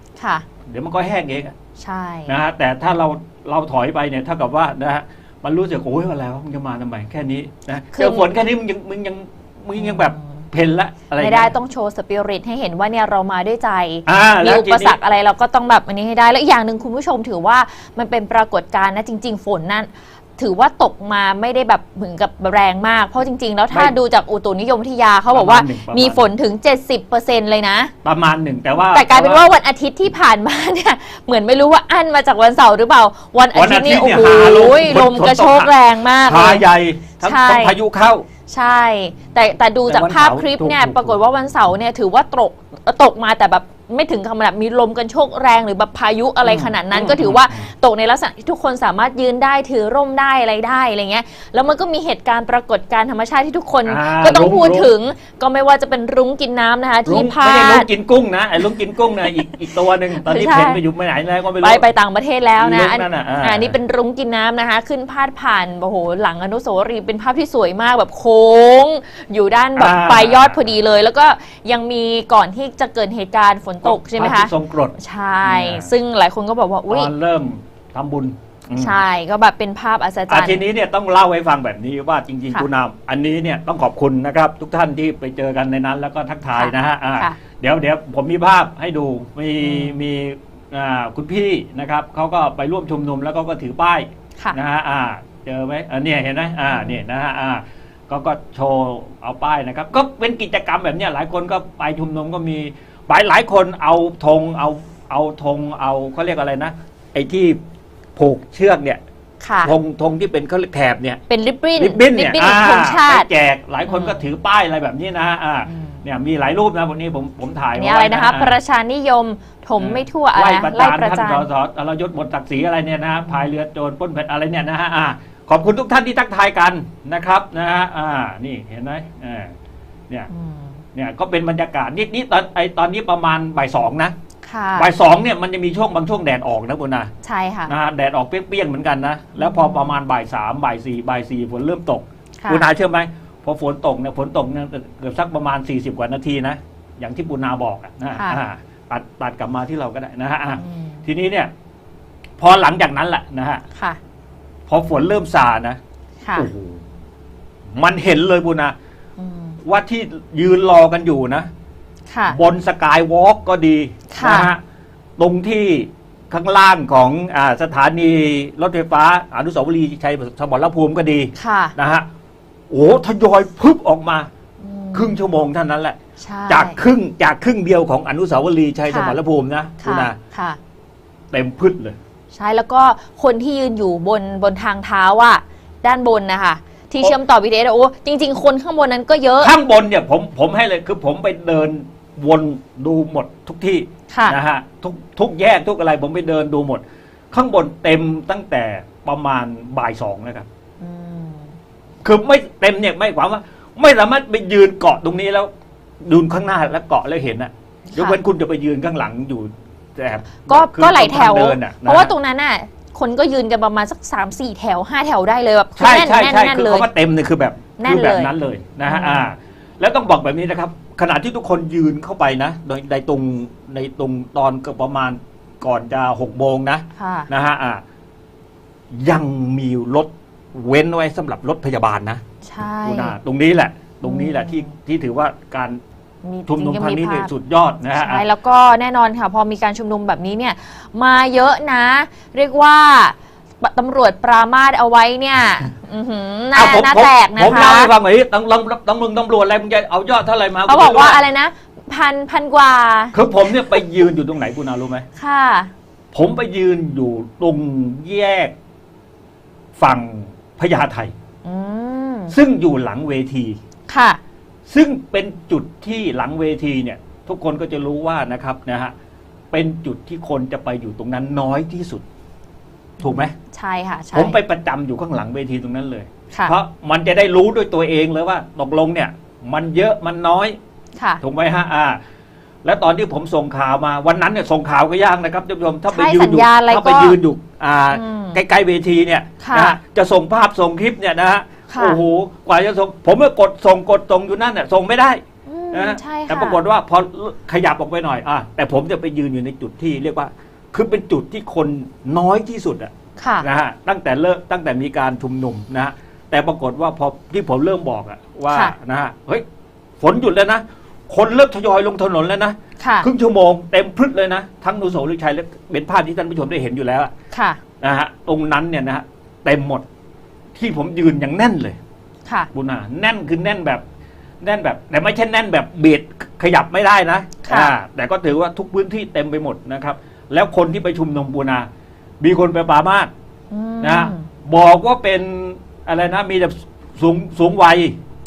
ค่ะ เดี๋ยวมันก็แห้งเองอะใช่นะฮะแต่ถ้าเรา เราถอยไปเนี่ยเท่ากับว่านะฮะมันรู้สึกโอ้ยอะไรวะมึงจะมาทำไมแค่นี้นะเจอฝนแค่นี้มึงยังมึงยังมึงยังแบบเพนละอะไรไม่ได้เงี้ยต้องโชว์สปิริตให้เห็นว่าเนี่ยเรามาด้วยใจ อ่ามีแล้วอุทีปนี้ สรรคอะไรเราก็ต้องแบบอันนี้ให้ได้ แล้วอีกอย่างหนึ่งคุณผู้ชมถือว่ามันเป็นปรากฏการณ์นะจริง ๆ ฝนนั่น ถือว่าตกมาไม่ได้แบบเหมือนกับแรงมาก เพราะจริง ๆ แล้วถ้าไม่ดูจากอุตุนิยมวิทยาเขาบอกว่า ประมาณหนึ่งประมาณ มีฝนถึง 70%เลยนะ ประมาณหนึ่งแต่ว่าแต่กลายเป็นว่าวันอาทิตย์ที่ผ่านมาเนี่ย เหมือนไม่รู้ว่าอั้นมาจากวันเสาร์หรือเปล่า วันอาทิตย์นี่โอ้โหลมกระโชกแรงมากพาเลยใหญ่ทั้งใช่ ทั้งพายุเข้า ใช่ แต่แต่ดูจากแต่วันภาพเสาร์คลิปเนี่ยถูกถูกปรากฏว่าวันเสาร์เนี่ยถือว่าตกตกมาแต่แบบ ไม่ถึงขนาดมีลมกันโชกแรงหรือแบบพายุอะไรขนาดนั้น ก็ถือว่าตกในลักษณะที่ทุกคนสามารถยืนได้ถือร่มได้อะไรได้อะไรเงี้ยแล้วมันก็มีเหตุการณ์ปรากฏการณ์ธรรมชาติที่ทุกคนอ่าก็ต้องรุ้ง พูดรุ้งถึงก็ไม่ว่าจะเป็นรุ้งกินน้ำนะคะลุที่งพาไม่ใช่ลุงดกินกุ้งนะไอ้ลุงกินกุ้งนะอีกอีกตัวหนึ่งตอนนี้ใช่ เพ่นไปอยู่ไปไหนแล้วก็ไม่ไปรู้ ไปต่างประเทศแล้วนะลุงอันนั่นน่ะอ่า อันนี้เป็นรุ้งกินน้ำนะคะ ขึ้นพาดผ่านโอ้โหหลังอนุสาวรีย์เป็นภาพที่สวยมากแบบโค้ง อยู่ด้านแบบอ่า ปลายยอดพอดีเลย แล้วก็ยังมีก่อนที่จะเกิดเหตุการณ์ฝนตกใช่ไหมพรคะที่ทรงกรด ใช่อ่าซึ่งหลายคนก็บอกว่า ตอุ้ยอนเริ่มทำบุญอืมใช่ ก็แบบเป็นภาพอัศจรอะรย์ ทีนี้เนี่ยต้องเล่าให้ฟังแบบนี้ว่าจริง ๆ ค่ะคุณนามอันนี้เนี่ยต้องขอบคุณนะครับ ทุกท่านที่ไปเจอกันในนั้น แล้วก็ทักทายค่ะนะฮะอ่าค่ะเดี๋ยวเดี๋ยวผมมีภาพให้ดูมีอืม มีอ่าคุณพี่นะครับเขาก็ไปร่วมชุมนุมแล้วก็ก็ถือป้าย ค่ะ นะฮะ อ่า เจอไหมอันนี้เห็นไหมอ่า เนี่ยนะฮะ อ่า ก็ก็โชว์เอาป้ายนะครับ ก็เป็นกิจกรรมแบบเนี้ยหลายคนก็ไปชุมนุมก็มี หลายหลายคนเอาธงเอาเอาธงเอาเขาเรียกอะไรนะ ไอ้ที่ผูกเชือกเนี่ยค่ะ ธงธงที่เป็นเขาเรียกแถบเนี่ย เป็นริบบิ้นริบบิ้นเนี่ยของธงชาติไปแจกหลายคนก็อืมถือป้ายอะไรแบบนี้นะอ่าอืม เนี่ยมีหลายรูปนะวันนี้ผมผมถ่ายอันนี้อะไรนะคะไว้ประชานิยมถมไม่ทั่วอะไรไล่นะประไล่จานประท่านจานสสอรยศบทศักดิ์ศรีอะไรเนี่ยนะพายเรือโจรปล้นเพชรอะไรเนี่ยนะฮะอ่าขอบคุณทุกท่านที่ทักทายกันนะครับนะฮะอ่านี่เห็นไหมอ่าเนี่ยอืม เนี่ยก็เป็นบรรยากาศนี่นี่ตอนไอตอนนี้ประมาณบ่ายสองนะค่ะบ่ายสองเนี่ยมันจะมีช่วงบางช่วงแดดออกนะคุณนะใช่ค่ะนะฮะแดดออกเปรี้ยงๆเหมือนกันนะแล้วพอประมาณบ่ายสามบ่ายสี่บ่ายสี่ฝนเริ่มตกค่ะปูนาเชื่อไหมพอฝนตกเนี่ยฝนตกเนี่ยเกือบสักประมาณ 40 กว่านาทีนะอย่างที่ปูนาบอกอะนะค่ะอ่าตัดตัดกลับมาที่เราก็ได้นะฮะอะอืมทีนี้เนี่ย พอหลังจากนั้นแหละนะฮะค่ะพอฝนเริ่มซานะค่ะโอ้โหมันเห็นเลยปูนาอืม ว่าที่ยืนรอกันอยู่นะ ค่ะ บนสกายวอล์กก็ดีค่ะนะฮะตรงที่ข้างล่างของอาสถานีรถไฟฟ้าอนุสาวรีย์ชัยสมรภูมิก็ดีค่ะนะฮะโอ้ทยอยพึบออกมาอืมครึ่งชั่วโมงเท่านั้นแหละ ใช่จากครึ่งจากครึ่งเดียวของอนุสาวรีย์ชัยค่ะสมรภูมินะคุณค่ะนะค่ะ เต็มพืชเลย ใช่แล้วก็คนที่ยืนอยู่บนบนทางเท้าอะด้านบนนะคะ ที่โอ้เชื่อมต่อ BTS อะโอ้จริง ๆ คนข้างบนนั้นก็เยอะ ข้างบนเนี่ยผมผมให้เลยคือผมไปเดินวนดูหมดทุกที่ค่ะ นะฮะทุกทุกแยกทุกอะไรผมไปเดินดูหมด ข้างบนเต็มตั้งแต่ประมาณบ่ายสองนะครับ อืมคือไม่เต็มเนี่ยไม่ความว่า ไม่สามารถไปยืนเกาะตรงนี้แล้วดูข้างหน้าแล้วเกาะแล้วเห็นนะยกเว้นคุณจะไปยืนข้างหลังอยู่แต่ก็คือก็หลายแถวทงเดินน่เพราะว่านฮตรงนั้นน่ะ คนก็ยืนกันประมาณสัก 3 4 แถว 5 แถวได้เลยแบบคือใช่แน่นใช่แน่นใช่แน่นคือเลย เขาว่าเต็มเนี่ยคือแบบแน่นคือแบบเลยนั้นเลยนะฮะอืม อ่า แล้วต้องบอกแบบนี้นะครับ ขณะที่ทุกคนยืนเข้าไปนะโดยในตรงในตรงตอนก็ประมาณก่อนจะหกโมงนะ ค่ะ นะฮะอ่ายังมีรถเว้นไว้สำหรับรถพยาบาลนะใช่ คุณอาตรงนี้แหละ ตรงนี้แหละที่ที่ถือว่าการ มีชุมนุมจครั้งนี้ๆเนี่ยภาพ สุดยอดนะฮะ ใช่แล้วก็แน่นอนค่ะพอมีการชุมนุมแบบนี้เนี่ยมาเยอะนะ เรียกว่าตำรวจปรามาสเอาไว้เนี่ยอื้อหือหน้าอ้าวผมหน้าผมแตกนะผมคะเล่าให้ฟังหน่อยดิตำรวจตำรวจตำรวจอะไรมึงจะเอายอดเท่าไหร่มาเขาบอกว่าม่อะไรนะ พันพันกว่าคือผมเนี่ยไปยืนอยู่ตรงไหนคุณอารู้ไหม ค่ะ ผมไปยืนอยู่ตรงแยกฝั่งพญาไท อืมซึ่งอยู่หลังเวที ค่ะ ซึ่งเป็นจุดที่หลังเวทีเนี่ยทุกคนก็จะรู้ว่านะครับนะฮะเป็นจุดที่คนจะไปอยู่ตรงนั้นน้อยที่สุด ถูกไหมใช่ค่ะใช่ ผมไปประจำอยู่ข้างหลังเวทีตรงนั้นเลย ค่ะ เพราะมันจะได้รู้ด้วยตัวเองเลยว่าตกลงเนี่ย มันเยอะมันน้อย ค่ะ ถูกไหมฮะอ่า แล้วตอนที่ผมส่งข่าวมาวันนั้นเนี่ยส่งข่าวก็ยากนะครับท่านผู้ชมถ้าไปใช่ยืสันญอยู่ญาณอะไรถ้าไปก็ยืนอยู่อ่าอืมใกล้ๆเวทีเนี่ยค่ะ นะฮะจะส่งภาพส่งคลิปเนี่ยนะฮะ ค่ะ โอ้โหกว่าจะส่งผมก็กดส่งกดส่งอยู่นั่นเนี่ยส่งไม่ได้อืมนะใช่ค่ะแต่ปรากฏว่าพอขยับออกไปหน่อยอะแต่ผมจะไปยืนอยู่ในจุดที่เรียกว่า คือเป็นจุดที่คนน้อยที่สุดอะ ค่ะ นะฮะตั้งแต่เลิกตั้งแต่มีการชุมนุมนะฮะแต่ปรากฏว่าพอที่ผมเริ่มบอกอะว่าค่ะ นะฮะเฮ้ยฝนหยุดแล้วนะ คนเริ่มทยอยลงถนนแล้วนะค่ะครึ่งชั่วโมงเต็มพรึดเลยนะ ทั้งอนุสาวรีย์ชัยและเป็นภาพที่ท่านผู้ชมได้เห็นอยู่แล้วอะค่ะ นะฮะตรงนั้นเนี่ยนะฮะเต็มหมด ที่ผมยืนอย่างแน่นเลยค่ะ บุญนาแน่นคือแน่นแบบ แน่นแบบ แต่ไม่ใช่แน่นแบบเบียดขยับไม่ได้นะค่ะอ่าแต่ก็ถือว่าทุกพื้นที่เต็มไปหมดนะครับ แล้วคนที่ไปชุมนุมบุญนามีคนไปปรามาสอืมนะบอกว่าเป็นอะไรนะ มีแต่สูงสูงวัย